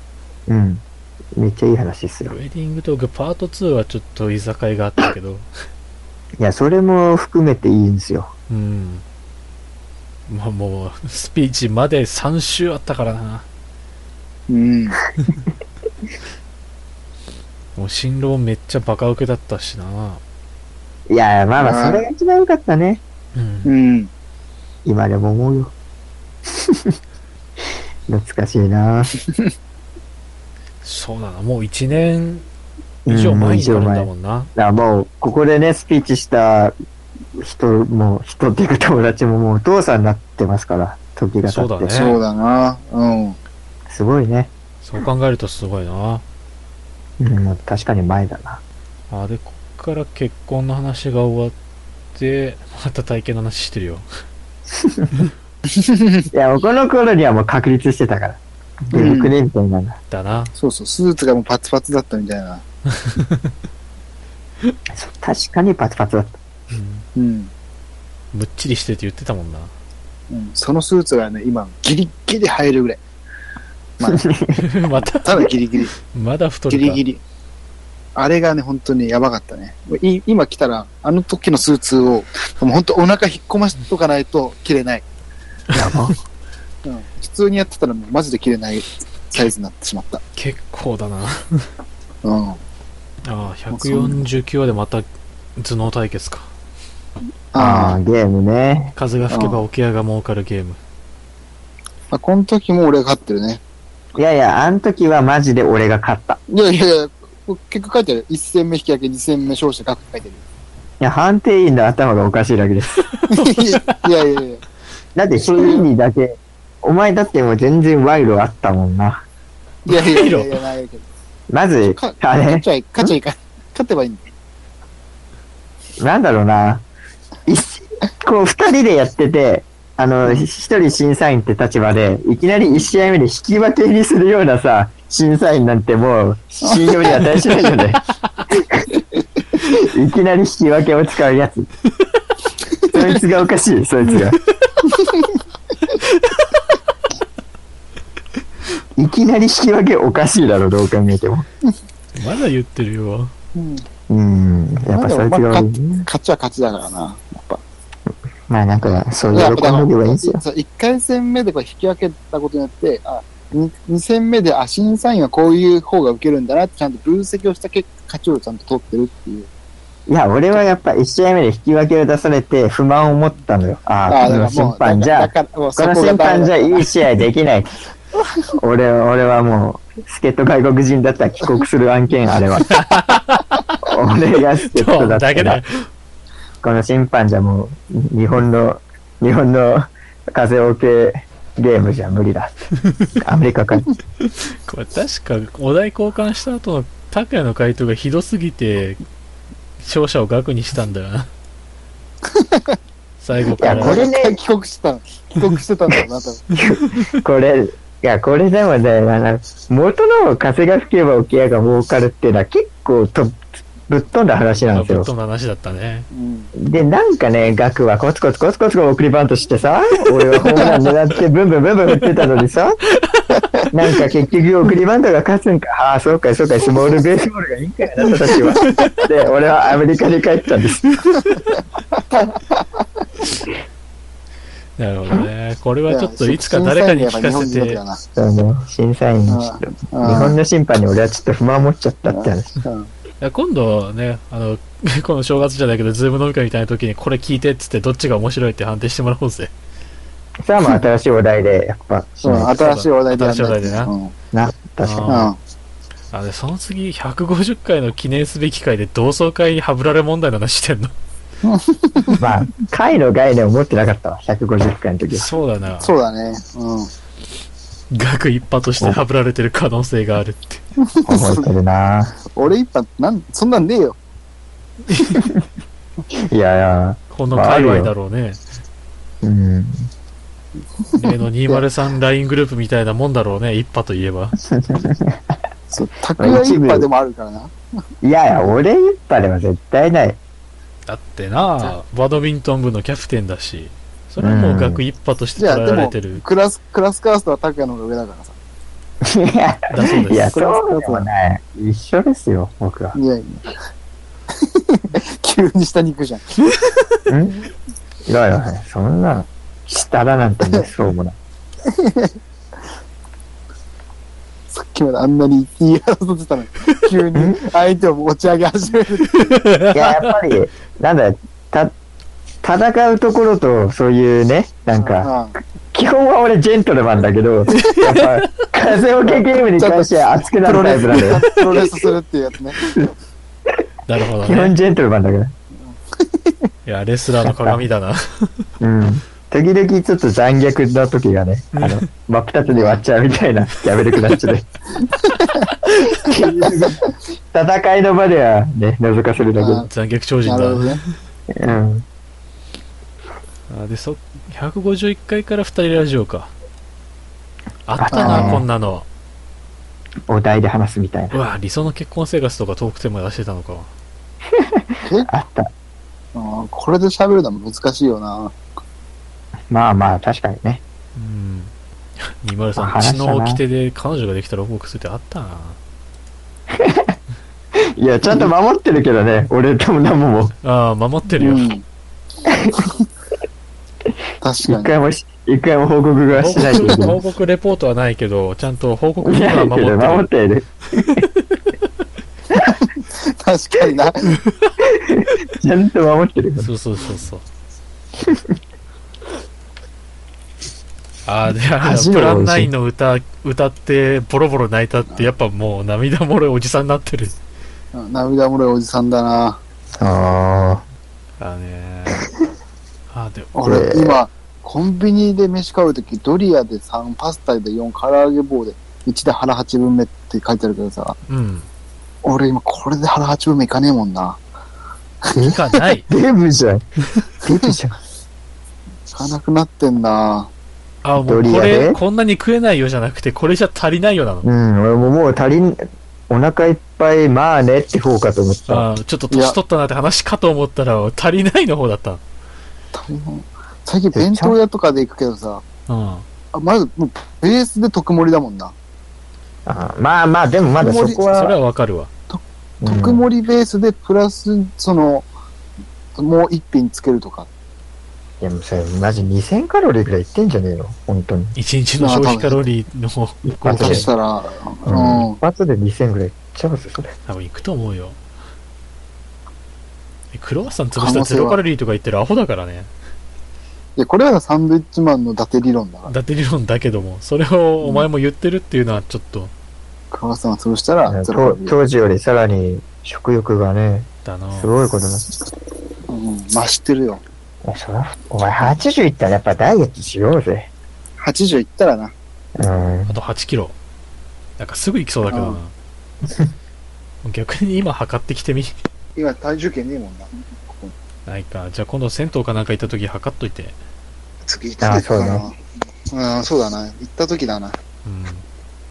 うん。めっちゃいい話ですよウ。ェディングトークパート2はちょっと居酒屋があったけど、いや、それも含めていいんですよ。うん。まあもう、スピーチまで3週あったからな。うん。もう新郎めっちゃバカ受けだったしな。いや、まあまあ、うんそれが一番良かったね。うん。うん。今でも思うよ。 懐かしいなそうだな。もう1年以上前になるんだもんな。だからもう、ここでね、スピーチした人も、人っていうか友達ももうお父さんになってますから、時が経そうだって。ねそうだな。うん。すごいね。そう考えるとすごいな。うん、確かに前だな。あ、で、こっから結婚の話が終わって、また体験の話してるよ。いや、もうこの頃にはもう確立してたから。で、うん僕ね、みたいなの。だな。そうそう、スーツがもうパツパツだったみたいな。そう確かにパツパツだった。うん。うん。むっちりしてて言ってたもんな。 うん、そのスーツがね、今、ギリッギリ入るぐらい。まあ、また、ただギリギリ、まだ太るギか。リギリ。あれがね、本当にやばかったね。い今来たら、あの時のスーツを、もう本当お腹引っ込ましとかないと着れない。やば。うん、普通にやってたらもうマジで着れないサイズになってしまった。結構だな。うん。ああ、149話でまた頭脳対決か。ああああー、ゲームね。風が吹けば桶屋が儲かるゲーム。あ、この時も俺が勝ってるね。いやいや、あの時はマジで俺が勝った。いやいやいや、結構書いてある。1戦目引き分け、2戦目勝者書いていや、判定員の頭がおかしいだけです。ある。いやいやいや、だって、一人にだけ、お前だってもう全然賄賂あったもんな。いやいやいやいや、ないけど。まずか、あ勝れっ、ちゃい、勝っちゃいかん。勝てばいいんだよ。なんだろうな。一こう、二人でやってて、あの、一人審査員って立場で、いきなり一試合目で引き分けにするようなさ、審査員なんてもう、信用に値しないよね。いきなり引き分けを使うやつ。そいつがおかしい、そいつが。いきなり引き分けおかしいだろ、どう考えても。まだ言ってるよ。うんうん、やっぱそいつが悪いね。勝ちは勝ちだからな。まあなんか、そう喜んでればいいんですよ。 1回戦目でこれ引き分けたことによって、あ、 2戦目で、あ、審査員はこういう方が受けるんだなって、ちゃんと分析をした結果、勝ちをちゃんと取ってるっていう。いや、俺はやっぱ1試合目で引き分けを出されて不満を持ったのよ。ああ、この審判じゃ、だからもうそこのこが審ダメ判だじゃいい試合できない。俺は、俺はもう、助っ人外国人だったら帰国する案件、あれは。俺が助っど人んだ っだたけだよら、この審判じゃもう、日本の、日本の風を受けゲームじゃ無 理だ。アメリカか。これ確かお題交換した後の拓也の回答がひどすぎて勝者を額にしたんだよ な最後からいやこれね帰国したの帰国してたんだろうな、多分。 これ、いや、これでもね、あの、元の風が吹けば沖合が儲かるっていうのは結構とぶっ飛んだ話なんですぶっよ飛。んだ話だったねうん。で、なんかね、ガクはコツコツコツコツ送りバントしてさ、俺はホームラン狙ってブンブンブンブン振ってたのに さ、なんか結局送りバントが勝つんか、ああ、そうかいそうかい、スモールベースボールがいいんかいな、私は。で、俺はアメリカに帰ったんです。なるほどねこれはちょっといつか誰かに聞かせてそうね、審査員の人、日本の審判に俺はちょっと不満を持っちゃったって話。うんいや今度ね、あの、 この正月じゃないけど、ズーム飲み会みたいな時にこれ聞いてっつって、どっちが面白いって判定してもらおうぜ。さあ、まあ、新しいお題で、やっぱ、そう、新しいお題でやんな新いとしいお題でなうんうんな、確かに。ああで、その次、150回の記念すべき回で同窓会にハブられ問題の話してんの。まあ、回の概念を持ってなかったわ、150回の時は。そうだな。そうだね。うん。額一派としてハブられてる可能性があるって。覚えてるな俺一般、なん、そんなんねえよ。いやいや、この界隈だろうね。うん。例の 203LINE グループみたいなもんだろうね、一派といえば。そう、拓也一派でもあるからな。いやいや、俺一派では絶対ない。だってな、バドミントン部のキャプテンだし、それはもう額一派としてじゃ捉えあ、られてでるも、。クラス、クラスカーストは拓也の方が上だからさ。 いや、だそうですいやそうでもない。一緒ですよ、僕は。んいやいや。 急に下に行くじゃん。いやいや、そんな、下だなんてね、そうもない。さっきまであんなに言い争ってたのに、急に相手を持ち上げ始める。いや、やっぱり、なんだよ、た、戦うところと、そういうね、なんか、基本は俺ジェントルマンだけど、やっぱ、風を受けゲームに関しては熱くうんなプロるタレイプなんス だよ。、プロレスするっていうや つね。なるほど基ね本。ジェントルマンだけど。いや、レスラーの鏡だな。うん。時々ちょっと残虐な時がね、あの、真っ二つに割っちゃうみたいな、やめるくなっ ちゃう。戦いの場ではね、覗かせるだけ残虐超人なるほどだ。ね。で。うん。あで、そ、151回から2人ラジオか。あったあな、ーこんなの。お題で話すみたいうな。わ、理想の結婚生活とかトークテーマ出してたのか。あった。うんこれで喋るのも難しいよな。まあまあ、確かにね。うん。203あさん、話したなの掟で彼女ができたら報告するってあったな。いや、ちゃんと守ってるけどね、俺ともナモも。ああ、守ってるよう。ん確一かに。回もし、一回も報告が報しないといけ告な報い。告レポートはないけど、ちゃんと報告いとかやはけ守どって守っる。ている。確かにな。ちゃんと守ってる。そうそうそう そう。ああ、で、あれだ恥をプランナインの歌、歌って、ボロボロ泣いたって、やっぱもう涙もろいおじさんになってる。うん涙もろいおじさんだな。ああねあで俺、えー今、コンビニで飯買うとき、ドリアで3、パスタで4、唐揚げ棒で1で腹8分目って書いてあるけどさ、うん俺今これで腹8分目いかねえもんな。以下ないあ。デブじゃん。デブじゃん。いかなくなってんな。あもドうリこアでれこんなに食えないよじゃなくてこれじゃ足りないよなのうん、俺ももう足りん、お腹いっぱい、まあねって方かと思った。あーちょっと年取ったなって話かと思ったら足りないの方だった足りない最近弁当屋とかで行くけどさ、のあまずもうベースで特盛りだもんな。あーまあまあ、でもまだそこうんは。それはわかるわうん特盛りベースでプラス、その、もう一品つけるとか。いや、もうそれ、マジ2000カロリーぐらいいってんじゃねえの本当に。一日の消費カロリーの方あだ合と計したら、ううんん。一発で2000ぐらいいっちゃうぜ、それ。多分いくと思うよえクロワッサン潰したらゼロカロリーとか言ってるアホだからねいや、これはサンドイッチマンの伊達理論だから。伊達理論だけどもそれをお前も言ってるっていうのはちょっとクワさんを潰したら、ゼロ当当時よりさらに食欲がね、だなすごいことになってうん、増してるよ。いやそらお前80いったらやっぱダイエットしようぜ。 80いったらな。うんあ。と8キロなんかすぐ行きそうだけどな逆に今測ってきてみ今、体重計ねえもんな。ここないかじゃあ今度銭湯かなんか行った時測っといて次行った時かあな。うん、そうだな。行った時だな。うん